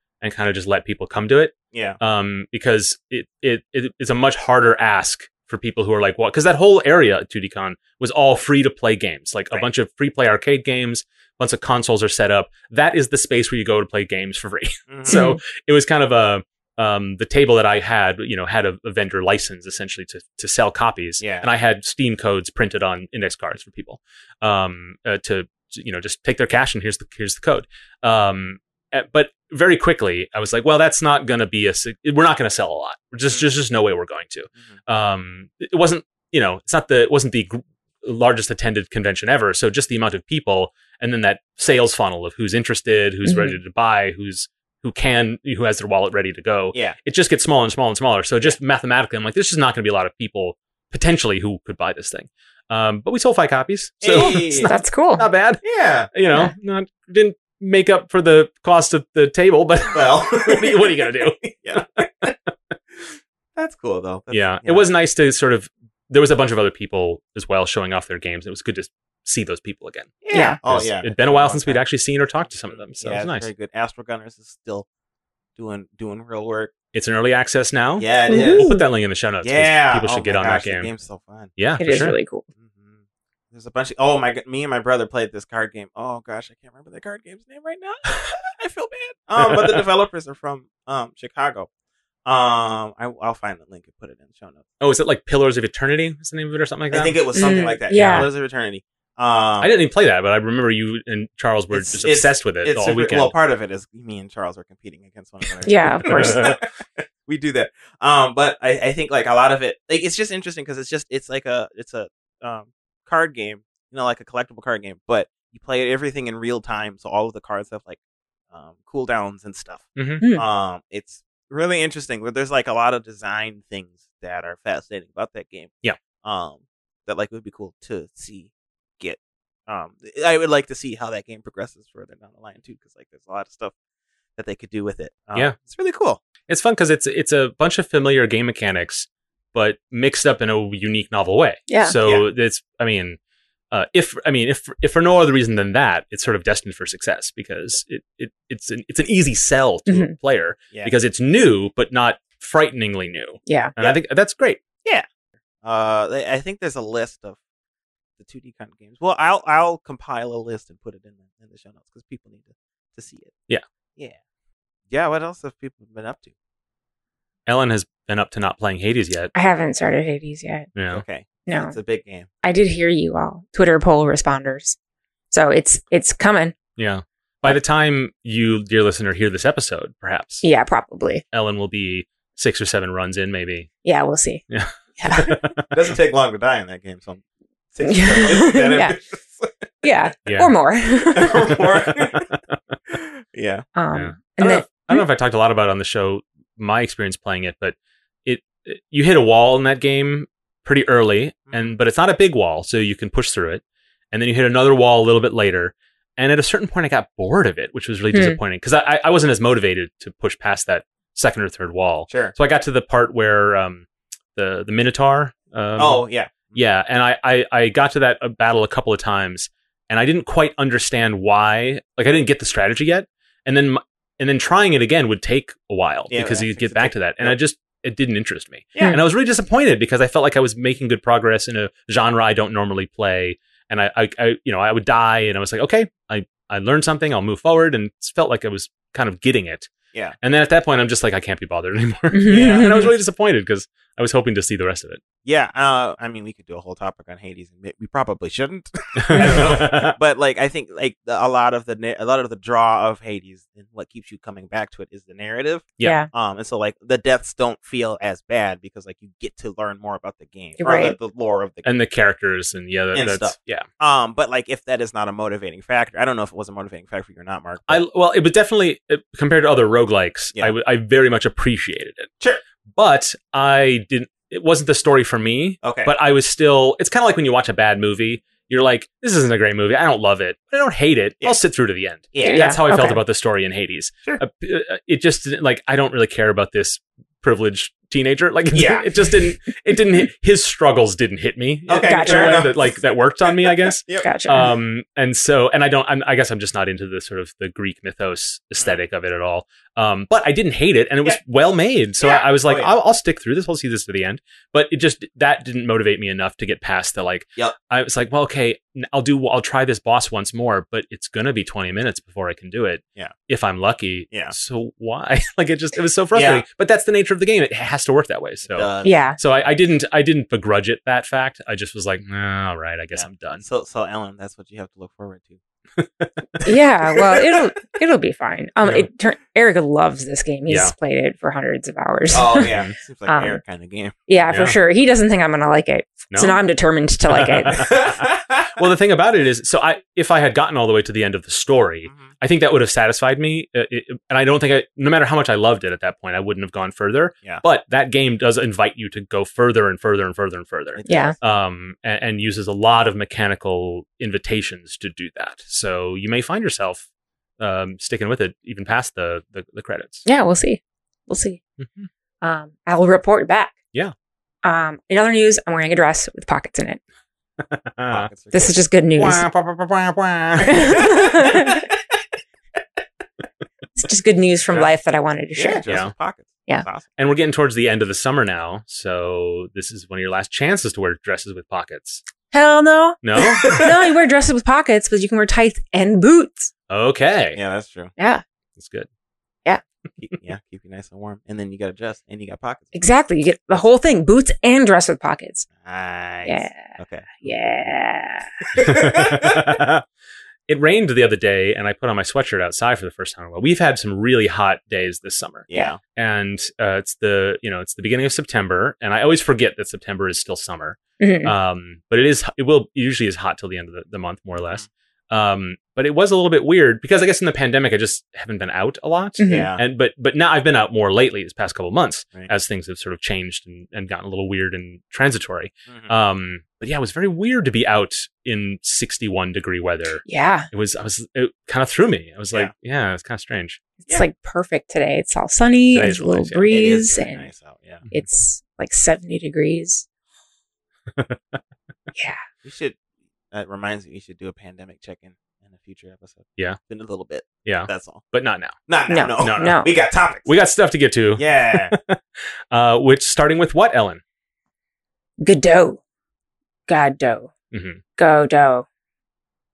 and kind of just let people come to it, Yeah, um, because it it it is a much harder ask for people who are like, what? Because that whole area at 2DCon was all free to play games, like a Right. bunch of free play arcade games. Bunch of consoles are set up. That is the space where you go to play games for free. Mhm. So it was kind of a um, the table that I had, you know, had a, a vendor license essentially to to sell copies, Yeah. and I had Steam codes printed on index cards for people um, uh, to you know just take their cash and here's the here's the code. Um, eh, but very quickly, I was like, well, that's not going to be a sig- we're not going to sell a lot. We're Just Mhm. there's just no way we're going to Mhm. um, it wasn't you know it's not the it wasn't the gr- largest attended convention ever so just the amount of people and then that sales funnel of who's interested who's Mhm. ready to buy who's who can who has their wallet ready to go yeah, it just gets smaller and smaller and smaller so just mathematically i'm like there's just not going to be a lot of people potentially who could buy this thing um, but we sold five copies so Hey. it's not, That's cool. not bad yeah. you know Yeah. not, didn't make up for the cost of the table but Well, what are you, what are you going to do yeah, that's cool though. That's- yeah, it was nice to sort of. There was a bunch of other people as well showing off their games. It was good to see those people again. Yeah. Yeah. Oh 'Cause yeah. it'd been a while since we'd actually seen or talked to some of them, so yeah, it was it's nice. Very good. Astro Gunners is still doing doing real work. It's an early access now. Yeah, it Woohoo. is. we'll put that link in the show notes. 'cause Yeah, people should Oh get my on gosh, that game. The game's so fun. Yeah, It for is sure. really cool. hmm There's a bunch of oh my god, me and my brother played this card game. Oh gosh, I can't remember the card game's name right now. I feel bad. Um, but the developers are from um Chicago. Um, I, I'll find the link and put it in the show notes. Oh, is it like Pillars of Eternity? Is the name of it or something like that? I think it was something Mm, like that. yeah. Pillars of Eternity. Um, I didn't even play that, but I remember you and Charles were It's- just it's- obsessed with it It's all a re- weekend. well, part of it is me and Charles are competing against one another. Yeah, of course. we do that. Um, but I, I think like a lot of it, like it's just interesting because it's just it's like a it's a um card game, you know, like a collectible card game, but you play everything in real time, so all of the cards have like um cooldowns and stuff. Mhm. Hmm. Um, it's really interesting. Where there's like a lot of design things that are fascinating about that game. Yeah. Um, that like would be cool to see get. Um, I would like to see how that game progresses further down the line too, because like there's a lot of stuff that they could do with it. Um, Yeah. it's really cool. It's fun because it's it's a bunch of familiar game mechanics, but mixed up in a unique, novel way. Yeah. So it's I mean, uh, if I mean if if for no other reason than that, it's sort of destined for success because it, it it's an it's an easy sell to Mm-hmm. a player Yeah. because it's new but not frighteningly new, Yeah. and Yeah. I think that's great. uh, they- I think there's a list of the 2D kind of games. Well, I'll I'll compile a list and put it in the in the show notes because people need to to see it. Yeah. Yeah. Yeah. What else have people been up to? Ellen has been up to not playing Hades yet. I haven't started Hades yet. You know? Okay. No. It's a big game. I did hear you all, Twitter poll responders. So it's it's coming. Yeah. By the time you, dear listener, hear this episode, perhaps Yeah, probably. Ellen will be six or seven runs in, maybe. Yeah, we'll see. Yeah. Yeah. It doesn't take long to die in that game, so I'm Yeah. Yeah. Yeah. Or more. More. yeah. um and Yeah. I don't, know then if, I don't know if I talked a lot about it on the show my experience playing it, but it, it- you hit a wall in that game pretty early, Mm-hmm. and but it's not a big wall, so you can push through it, and then you hit another wall a little bit later. And at a certain point, I got bored of it, which was really Hmm. disappointing because I, I- I wasn't as motivated to push past that second or third wall. Sure. So I got to the part where um, the the Minotaur. Um, oh yeah. yeah, and I, I I got to that uh, battle a couple of times, and I didn't quite understand why. Like I didn't get the strategy yet, and then my, and then trying it again would take a while Yeah, because that you takes get a back bit. to that, and Yep. I just it didn't interest me. Yeah. and I was really disappointed because I felt like I was making good progress in a genre I don't normally play, and I I, I you know I would die, and I was like, okay, I I learned something, I'll move forward, and it felt like I was kind of getting it. Yeah. and then at that point, I'm just like, I can't be bothered anymore. Mhm. Yeah. and I was really disappointed because I was hoping to see the rest of it. Yeah, uh, I mean, we could do a whole topic on Hades, and we probably shouldn't. yeah, but like, I think like the, a lot of the na- a lot of the draw of Hades and what keeps you coming back to it is the narrative. Yeah. Um, and so like the deaths don't feel as bad because like you get to learn more about the game or Right. the, the lore of the game. and the characters and yeah, that, And that's stuff. yeah. um, but like if that is not a motivating factor, I don't know if it was a motivating factor for you or not, Mark. I but- well, it was definitely uh, compared to other roguelikes, Yeah. I w- I very much appreciated it. Sure. but I didn't. It wasn't the story for me. okay, But I was still. It's kind of like when you watch a bad movie. You're like, this isn't a great movie. I don't love it, but I don't hate it. Yeah. I'll sit through to the end. yeah, Yeah. That's how I felt okay. about the story in Hades. Sure. Uh, p- uh, it just didn't like. I don't really care about this privileged teenager. Like, it, Yeah. it just didn't. It didn't. Hit, his struggles didn't hit me. in- Okay, in a Gotcha. way enough. that, like that worked on me. I guess Yep. Gotcha. um and so and i don't I'm, i guess i'm just not into the sort of the greek mythos aesthetic of it at all um but i didn't hate it and it was Yeah. well made so Yeah. I, I was like Oh, yeah. I'll, I'll stick through this i'll see this to the end but it just that didn't motivate me enough to get past the like Yep. i was like well okay n- i'll do i'll try this boss once more but it's gonna be 20 minutes before i can do it Yeah. if i'm lucky Yeah. so why like it just it was so frustrating but that's the nature of the game it has to work that way so Duh. yeah. so I, I didn't i didn't begrudge it that fact i just was like nah, all right i guess Yeah. i'm done So, so Ellen, that's what you have to look forward to. yeah, well, it'll it'll be fine. Um, Yeah. it tur- Eric loves this game. He's Yeah. Oh, played it for hundreds of hours. yeah, seems like Um, an Eric kind of game. yeah, for Yeah. sure. He doesn't think I'm gonna like it, so No? now I'm determined to like it. well, the thing about it is, so I if I had gotten all the way to the end of the story, Mhm. I think that would have satisfied me. Uh, it- and I don't think I, no matter how much I loved it at that point, I wouldn't have gone further. Yeah. But that game does invite you to go further and further and further and further. It Yeah. does. Um, and, and uses a lot of mechanical invitations to do that. So you may find yourself um, sticking with it even past the the, the credits. yeah, we'll see. We'll see. Mhm. Um, I'll report back. Yeah. Um, in other news, I'm wearing a dress with pockets in it. Uh, Pockets are This good. is just good news. Wah, wah, wah, wah, wah. it's just good news from Yeah. life that I wanted to yeah, share. just Yeah. pockets. Yeah. That's awesome. and we're getting towards the end of the summer now, so this is one of your last chances to wear dresses with pockets. Hell no. No. no, you wear dresses with pockets, but you can wear tights and boots. Okay. Yeah, that's true. That's good. Keep- yeah, keep you nice and warm, and then you got a dress, and you got pockets. Exactly. You get the whole thing boots and dress with pockets. Nice. Yeah. Okay. Yeah. it rained the other day and I put on my sweatshirt outside for the first time in a while. We've had some really hot days this summer. Yeah. And uh, it's the, you know, it's the beginning of September and I always forget that September is still summer. Mhm. Um, but it is it will it usually is hot till the end of the, the month more or less. Um, but it was a little bit weird because I guess in the pandemic I just haven't been out a lot. Mhm. Yeah. And but but now I've been out more lately this past couple months Mm-hmm. Right. as things have sort of changed and, and gotten a little weird and transitory. Mhm. Um, but yeah, it was very weird to be out in 61 degree weather. Yeah. It was, I was, it kind of threw me. I was Yeah. like, yeah, it's kind of strange. It's Yeah. like perfect today. It's all sunny. Today's It's a little nice, yeah. It It is breeze pretty and nice out. Yeah. it's like 70 degrees. We should. That reminds me, we should do a pandemic check-in in a future episode. Yeah. Been a little bit. Yeah. That's all. But not now. Not now. No, No. no, no. We got topics. We got stuff to get to. Yeah. Uh-huh. Uh, which starting with what, Ellen? Godot. Godot. Mhm. Godot.